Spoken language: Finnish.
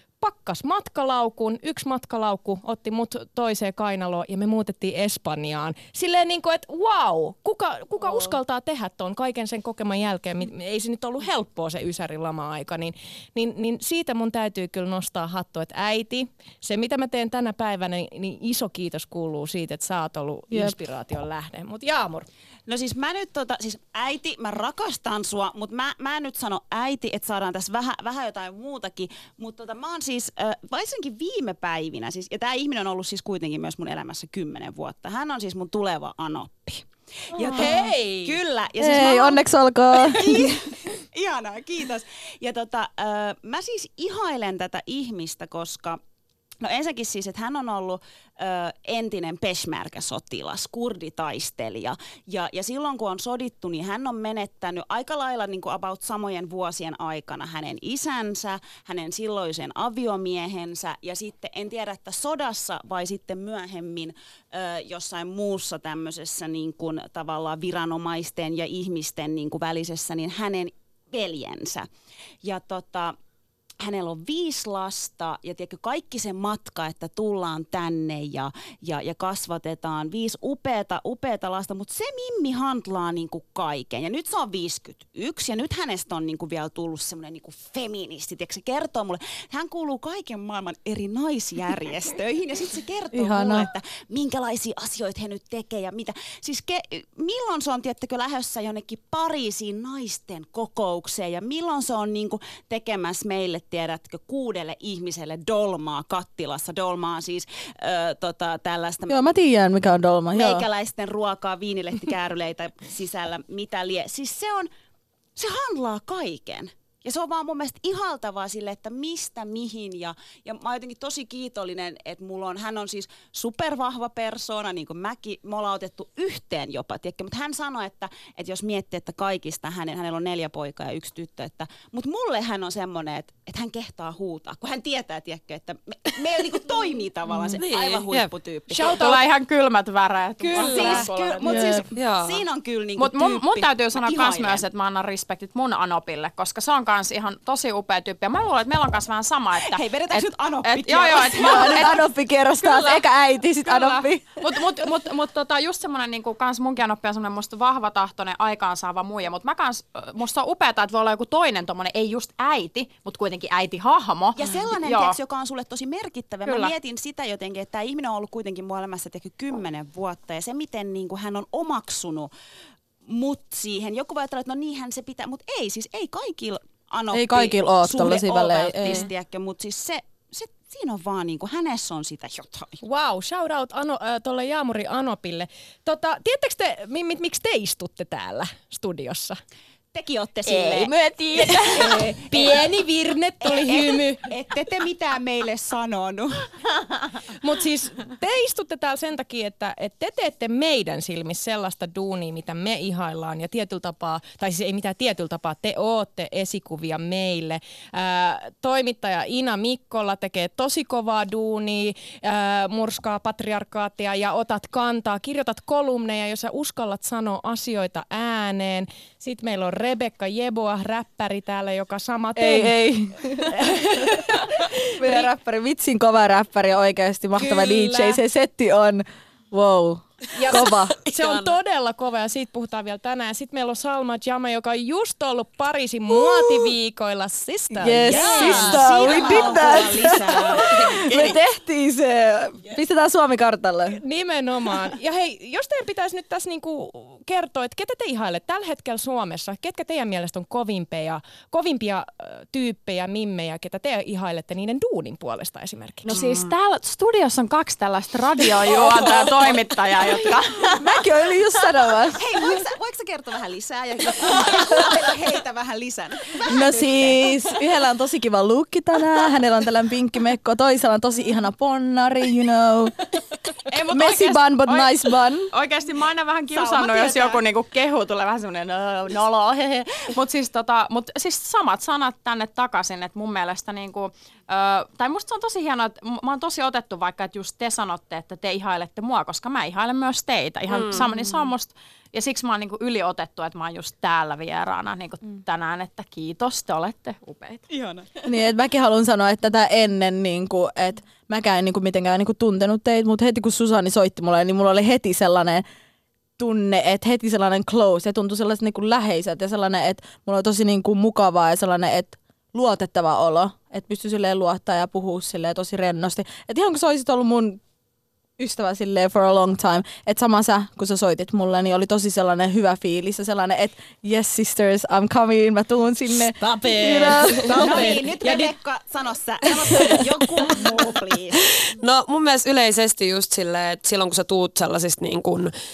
pakkas matkalaukun, yksi matkalaukku otti mut toiseen kainaloon ja me muutettiin Espanjaan. Silleen niin kuin, että wow, kuka, kuka oh. uskaltaa tehdä ton kaiken sen kokeman jälkeen, ei se nyt ollut helppoa se Ysärin lama-aika, niin, niin, niin siitä mun täytyy kyllä nostaa hattu, että äiti, se mitä mä teen tänä päivänä, niin iso kiitos kuuluu siitä, että sä oot ollut Jep. inspiraation lähde. Mutta Jaamur. No siis mä nyt tota, siis äiti, mä rakastan sua, mutta mä, mä en nyt sano äiti, että saadaan tässä vähän, vähän jotain muutakin, mutta tota, mä oon siis, äh, varsinkin viime päivinä, siis, ja tämä ihminen on ollut siis kuitenkin myös mun elämässä kymmenen vuotta. Hän on siis mun tuleva anoppi. Ja oh. Hei! Kyllä. Ja siis Hei, mä onneksi olkoon. Ihanaa, kiitos. Ja tota, äh, mä siis ihailen tätä ihmistä, koska No ensinnäkin siis, että hän on ollut ö, entinen peshmerga-sotilas, kurditaistelija. Ja, ja silloin kun on sodittu, niin hän on menettänyt aika lailla niin kuin about samojen vuosien aikana hänen isänsä, hänen silloisen aviomiehensä ja sitten en tiedä, että sodassa vai sitten myöhemmin ö, jossain muussa tämmöisessä niin kuin, tavallaan viranomaisten ja ihmisten niin kuin välisessä, niin hänen veljensä. Ja tota, hänellä on viisi lasta ja tiedätkö, kaikki se matka, että tullaan tänne ja, ja, ja kasvatetaan viisi upeata, upeata lasta, mutta se Mimmi hantlaa niinku kaiken. Ja nyt se on 51 ja nyt hänestä on niinku vielä tullut semmoinen niinku feministi. Tiedätkö, se kertoo mulle, hän kuuluu kaiken maailman eri naisjärjestöihin ja sitten se kertoo Ihana. mulle, että minkälaisia asioita he nyt tekee ja mitä. Siis ke, milloin se on, tiettäkö, lähdössä jonnekin Pariisiin naisten kokoukseen ja milloin se on niinku tekemässä meille tiedätkö, kuudelle ihmiselle dolmaa kattilassa. Dolma on siis ö, tota, tällaista... Joo, mä tiedän, mikä on dolma. Meikäläisten joo. ruokaa, viinilehtikääryleitä sisällä, mitä lie. Siis se on, se handlaa kaiken. Ja se on vaan mun mielestä ihaltavaa sille, että mistä, mihin. Ja, ja mä oon jotenkin tosi kiitollinen, että mulla on, hän on siis supervahva persona, niin kuin mäkin, me ollaan otettu yhteen jopa, tiedätkö? mutta hän sanoi, että, että jos miettii, että kaikista, hänen, hänellä on neljä poikaa ja yksi tyttö, että, mutta mulle hän on semmoinen, että, että hän kehtaa huutaa, kun hän tietää, tiedätkö, että me, meillä niin toimii tavallaan se niin, aivan huipputyyppi. Shout Tulee ihan kylmät väreet. Kyllä. Siis, ky- mutta siis, siinä on kyllä niin Mutta mun, mun täytyy sanoa myös, että mä annan respektit mun Anopille, koska se on kans ihan tosi upea tyyppi. Ja mä luulen, että meillä on kans vähän sama. Että, Hei, vedetään et, nyt Anoppi et, Joo, joo. Et, joo, nyt Anoppi kierros taas, eikä äiti, sit kyllä. Anoppi. Mutta mut, mut, mut, tota, just semmonen, niin kans munkin Anoppi on semmonen musta vahvatahtoinen, aikaansaava muija. Mutta mä kans, musta on upeeta, että voi olla joku toinen tommonen, ei just äiti, mutta kuitenkin äiti hahmo. Ja sellainen teksti, joka on sulle tosi merkittävä. Kyllä. Mä mietin sitä jotenkin, että tämä ihminen on ollut kuitenkin mun elämässä kymmenen vuotta. Ja se, miten niin kuin hän on omaksunut mut siihen. Joku voi ajatella, että no niinhän se pitää, mutta ei, siis ei kaikilla anoppi, ei kaikilla ole tollaisia välejä. Mutta siis se, se, siinä on vaan niinku, hänessä on sitä jotain. Wow, shout out ano, äh, tuolle Jaamuri Anopille. Tota, tiedättekö te, mi, mi, miksi te istutte täällä studiossa? Tekin olette silleen. Ei me tiedä. Pieni virne tuli hymy. Ette te mitään meille sanonut. Mutta siis te istutte täällä sen takia, että, että te teette meidän silmissä sellaista duunia, mitä me ihaillaan. Ja tietyllä tapaa, tai siis ei mitään tietyllä tapaa, te ootte esikuvia meille. Ää, toimittaja Ina Mikkola tekee tosi kovaa duunia, ää, murskaa patriarkaattia ja otat kantaa. Kirjoitat kolumneja, jossa uskallat sanoa asioita ääneen. Sitten meillä on Rebekka Jeboa, räppäri täällä, joka sama Ei, ei. Meidän räppäri, vitsin kova räppäri oikeasti mahtava Kyllä. DJ. Se setti on, wow. Ja kova. Se on todella kova ja siitä puhutaan vielä tänään. Sitten meillä on Salma Jama, joka on just ollut Pariisin muotiviikoilla. Sister. Yes, yeah. sister. We did that. Me tehtiin se. Pistetään Suomi kartalle. Nimenomaan. Ja hei, jos teidän pitäisi nyt tässä niinku kertoa, että ketä te ihailette tällä hetkellä Suomessa, ketkä teidän mielestä on kovimpia, kovimpia tyyppejä, mimmejä, ketä te ihailette niiden duunin puolesta esimerkiksi? No siis täällä studiossa on kaksi tällaista radiojuontaa toimittajaa, jotka... Mäkin olin just sanomassa. Hei, voiko sä, voiko sä kertoa vähän lisää ja heitä vähän lisän? Vähän no siis, yhdellä on tosi kiva lukki tänään, hänellä on tällainen pinkki mekko, toisella on tosi ihana ponnari, you know. Ei, mut Messy oikeesti- bun, but oi- nice bun. Oikeasti mä aina vähän kiusannut, jos tietää. joku niinku kehu tulee vähän semmoinen "Öö, nolo. Mutta siis, tota, mut siis samat sanat tänne takaisin, että mun mielestä niinku, ö, tai musta se on tosi hienoa, että mä oon tosi otettu vaikka, että just te sanotte, että te ihailette mua, koska mä ihailen myös teitä. Ihan mm. sama, niin se on musta, ja siksi mä oon niinku yliotettu, että mä oon just täällä vieraana niinku mm. tänään, että kiitos, te olette upeita. Niin, että mäkin haluan sanoa, että tätä ennen, niin kuin, että mäkään en niin kuin, mitenkään niin kuin, tuntenut teitä, mutta heti kun Susanni soitti mulle, niin mulla oli heti sellainen tunne, että heti sellainen close ja tuntui sellaiset niin kuin läheiset ja sellainen, että mulla oli tosi niin kuin, mukavaa ja sellainen, että luotettava olo, että pystyi silleen luottaa ja puhua silleen tosi rennosti. Että ihan kun sä olisit ollut mun ystävä silleen for a long time. Että sama sä, kun sä soitit mulle, niin oli tosi sellainen hyvä fiilis ja sellainen, että yes sisters, I'm coming, mä tuun sinne. Stop it. No niin, nyt Rebekka, sano sä. Sano sä joku muu, please. No mun mielestä yleisesti just silleen, että silloin kun sä tuut sellaisista niin kuin